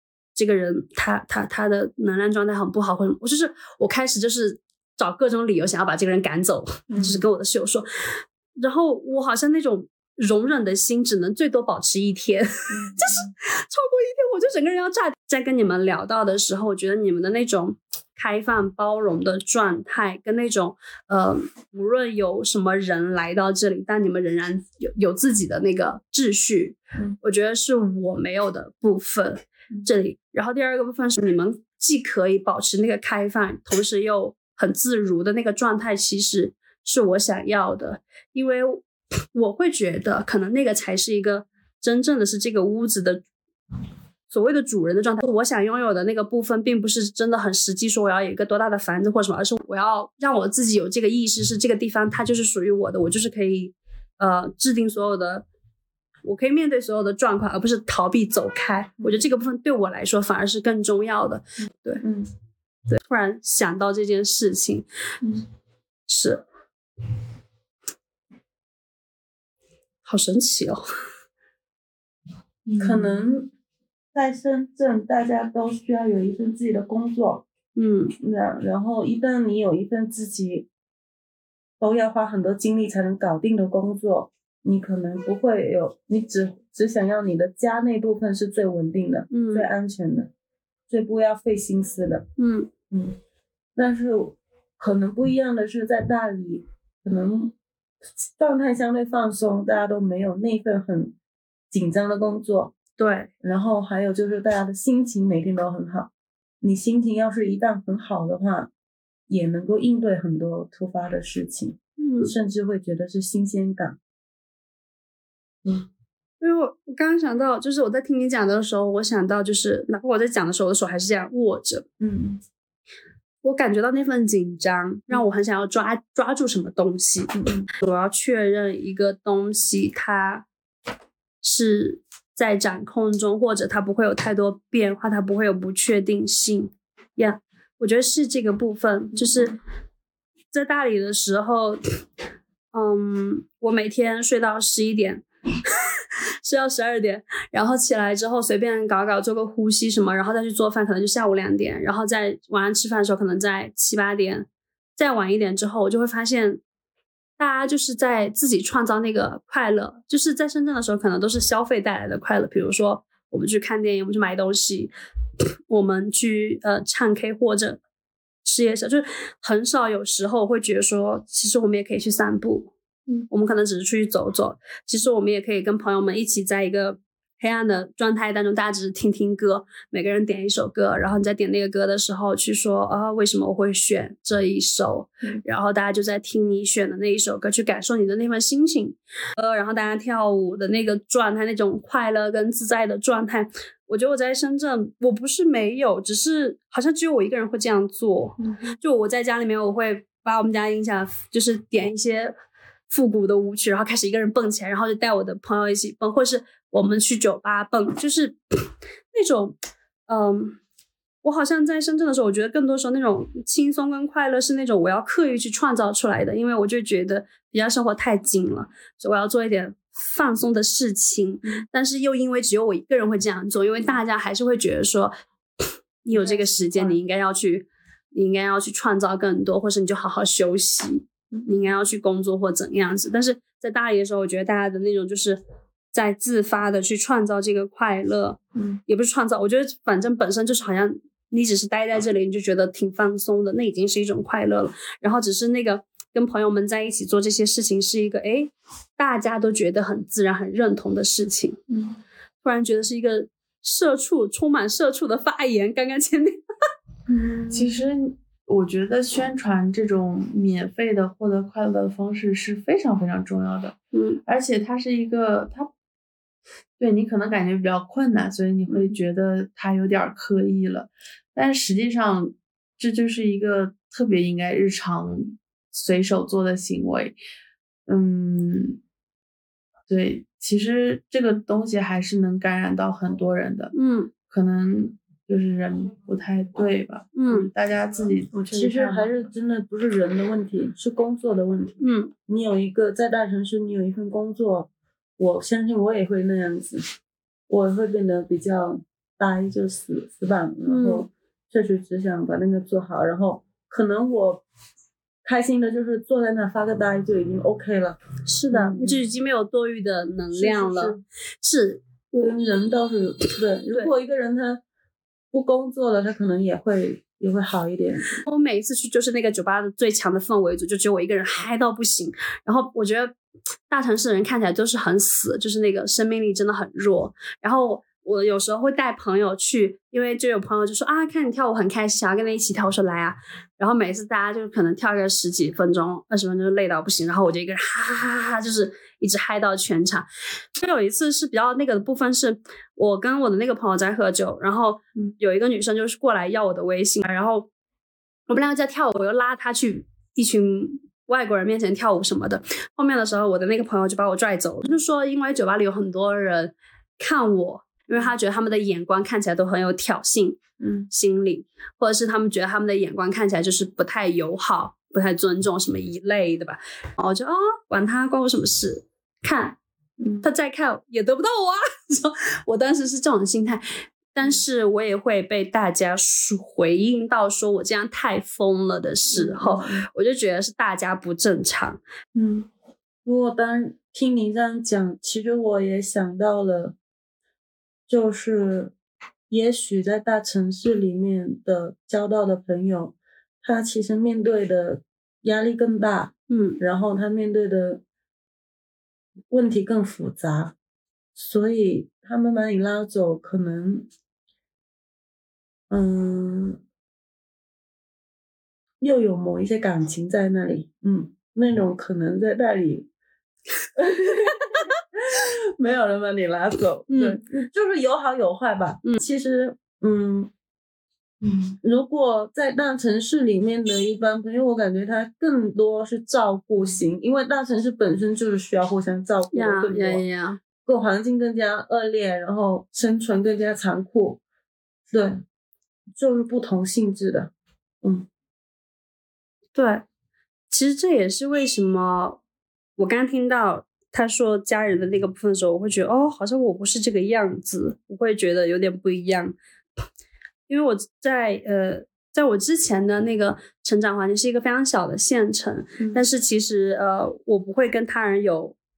这个人他他他的能量状态很不好，或者我就是我开始就是找各种理由想要把这个人赶走，就是跟我的室友说，然后我好像那种。容忍的心只能最多保持一天，就是超过一天我就整个人要炸。在跟你们聊到的时候，我觉得你们的那种开放包容的状态，跟那种呃，无论有什么人来到这里，但你们仍然有有自己的那个秩序，我觉得是我没有的部分。这里，然后第二个部分是你们既可以保持那个开放，同时又很自如的那个状态，其实是我想要的，因为。我会觉得，可能那个才是一个真正的是这个屋子的所谓的主人的状态。我想拥有的那个部分，并不是真的很实际，说我要有一个多大的房子或什么，而是我要让我自己有这个意识，是这个地方它就是属于我的，我就是可以呃制定所有的，我可以面对所有的状况，而不是逃避走开。我觉得这个部分对我来说反而是更重要的。对，嗯，对，突然想到这件事情，嗯，是。好神奇哦！可能在深圳，大家都需要有一份自己的工作，嗯，然然后一旦你有一份自己都要花很多精力才能搞定的工作，你可能不会有，你只只想要你的家那部分是最稳定的，嗯，最安全的，最不要费心思的，嗯嗯。但是可能不一样的是，在大理可能状态相对放松，大家都没有那份很紧张的工作。对，然后还有就是大家的心情每天都很好。你心情要是一旦很好的话，也能够应对很多突发的事情，嗯，甚至会觉得是新鲜感。嗯，因为我我刚刚想到，就是我在听你讲的时候，我想到就是哪怕我在讲的时候，我的手还是这样握着，嗯，我感觉到那份紧张，让我很想要抓抓住什么东西，嗯，我要确认一个东西它是。在掌控中，或者它不会有太多变化，它不会有不确定性呀。我觉得是这个部分，就是在大理的时候，嗯，我每天睡到十一点，睡到十二点，然后起来之后随便搞搞，做个呼吸什么，然后再去做饭，可能就下午两点，然后在晚上吃饭的时候，可能在七八点，再晚一点之后，我就会发现。大家就是在自己创造那个快乐，就是在深圳的时候，可能都是消费带来的快乐。比如说，我们去看电影，我们去买东西，我们去呃唱 K 或者吃夜宵，就是很少有时候会觉得说，其实我们也可以去散步，嗯，我们可能只是出去走走，其实我们也可以跟朋友们一起在一个。黑暗的状态当中，大家只是听听歌，每个人点一首歌，然后你在点那个歌的时候去说啊，为什么我会选这一首？然后大家就在听你选的那一首歌，去感受你的那份心情。呃，然后大家跳舞的那个状态，那种快乐跟自在的状态，我觉得我在深圳，我不是没有，只是好像只有我一个人会这样做。就我在家里面，我会把我们家音响就是点一些复古的舞曲，然后开始一个人蹦起来，然后就带我的朋友一起蹦，或是。我们去酒吧蹦，就是那种，嗯，我好像在深圳的时候，我觉得更多时候那种轻松跟快乐是那种我要刻意去创造出来的，因为我就觉得比较生活太紧了，所以我要做一点放松的事情。但是又因为只有我一个人会这样做，因为大家还是会觉得说，你有这个时间，你应该要去，你应该要去创造更多，或者你就好好休息，你应该要去工作或怎样子。但是在大理的时候，我觉得大家的那种就是。在自发的去创造这个快乐，嗯，也不是创造，我觉得反正本身就是好像你只是待在这里，你就觉得挺放松的，那已经是一种快乐了。然后只是那个跟朋友们在一起做这些事情，是一个哎，大家都觉得很自然、很认同的事情。嗯，突然觉得是一个社畜，充满社畜的发言。刚刚前面，嗯，其实我觉得宣传这种免费的获得快乐的方式是非常非常重要的。嗯，而且它是一个它。对你可能感觉比较困难，所以你会觉得它有点刻意了，但实际上这就是一个特别应该日常随手做的行为。嗯，对，其实这个东西还是能感染到很多人的。嗯，可能就是人不太对吧？嗯，大家自己其实还是真的不是人的问题，是工作的问题。嗯，你有一个在大城市，你有一份工作。我相信我也会那样子，我会变得比较呆，就死死板，然后确实只想把那个做好，然后可能我开心的就是坐在那发个呆就已经 OK 了。是的，就已经没有多余的能量了。是，跟人倒是对。如果一个人他不工作了，他可能也会也会好一点。我每一次去就是那个酒吧的最强的氛围组，就只有我一个人嗨到不行，然后我觉得。大城市的人看起来都是很死，就是那个生命力真的很弱。然后我有时候会带朋友去，因为就有朋友就说啊，看你跳舞很开心，想要跟他一起跳。我说来啊。然后每次大家就可能跳个十几分钟、二十分钟就累到不行，然后我就一个人哈哈哈哈，就是一直嗨到全场。就有一次是比较那个的部分，是我跟我的那个朋友在喝酒，然后有一个女生就是过来要我的微信，然后我们两个在跳舞，我又拉她去一群。外国人面前跳舞什么的，后面的时候，我的那个朋友就把我拽走了，就说因为酒吧里有很多人看我，因为他觉得他们的眼光看起来都很有挑衅，嗯，心理，或者是他们觉得他们的眼光看起来就是不太友好、不太尊重什么一类的吧。然后我就啊，管他，关我什么事？看，他再看也得不到我啊！说我当时是这种心态，但是我也会被大家回应到说我这样太疯了的时候，我就觉得是大家不正常。嗯，如果当听您这样讲，其实我也想到了，就是也许在大城市里面的交到的朋友，他其实面对的压力更大，嗯，然后他面对的问题更复杂，所以他们把你拉走，可能，嗯，又有某一些感情在那里，嗯，那种可能在那里。没有人把你拉走，对，就是有好有坏吧。嗯，其实，嗯嗯，如果在大城市里面的一般朋友，我感觉他更多是照顾型，因为大城市本身就是需要互相照顾的更多，各环境更加恶劣，然后生存更加残酷，对，就是不同性质的，嗯，对，其实这也是为什么。我刚听到他说家人的那个部分的时候，我会觉得哦，好像我不是这个样子，我会觉得有点不一样。因为我在呃，在我之前的那个成长环境是一个非常小的县城，但是其实呃，我不会跟他人有